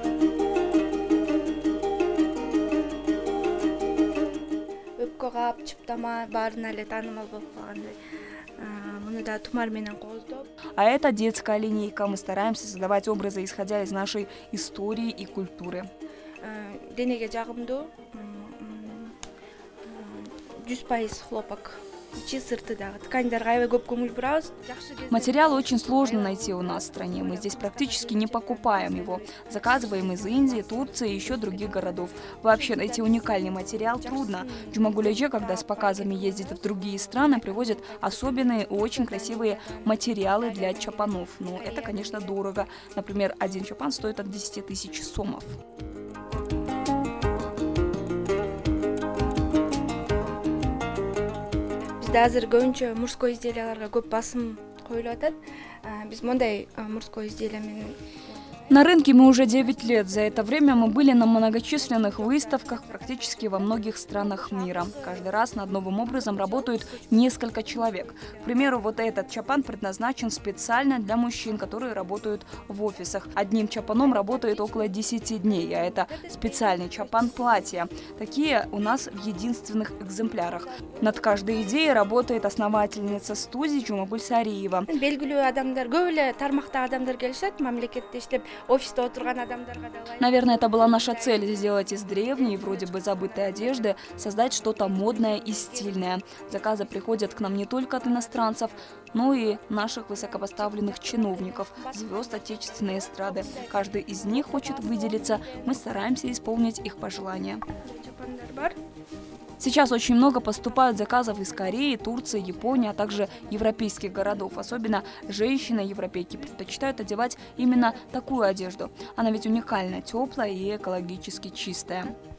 өпкө кап чыптама баарына эле таанымал болуп калгандай А, А это детская линейка. Мы стараемся создавать образы, исходя из нашей истории и культуры. а, денеге жагымдуу жүз пайыз хлопок Материал очень сложно найти у нас в стране. Мы здесь практически не покупаем его. Заказываем из Индии, Турции и еще других городов. Вообще найти уникальный материал трудно. Джумагулеже, когда с показами ездит в другие страны, привозят особенные очень красивые материалы для чапанов. Но это, конечно, дорого. Например, один чапан стоит от 10 тысяч сомов. Бизде азыр көбүнчө мужской изделияларга көп басым коюлуп атат биз мондай а, мужской изделия менен На рынке мы уже 9 лет. За это время мы были на многочисленных выставках практически во многих странах мира. Каждый раз над новым образом работают несколько человек. К примеру, вот этот чапан предназначен специально для мужчин, которые работают в офисах. Одним чапаном работает около 10 дней, а это специальный чапан платья. Такие у нас в единственных экземплярах. Над каждой идеей работает основательница студии Чумагуль Сариева. Адамдар көп эле адамдар келишет мамлекетте иштеп офисте отурган адамдарга дагы Наверное, это была наша цель – сделать из древней, вроде бы забытой одежды, создать что-то модное и стильное. Заказы приходят к нам не только от иностранцев, но и наших высокопоставленных чиновников, звезд отечественной эстрады. Каждый из них хочет выделиться, мы стараемся исполнить их пожелания. Сейчас очень много поступают заказов из Кореи, Турции, Японии, а также европейских городов. Особенно женщины-европейки предпочитают одевать именно такую одежду. Она ведь уникальна, теплая и экологически чистая.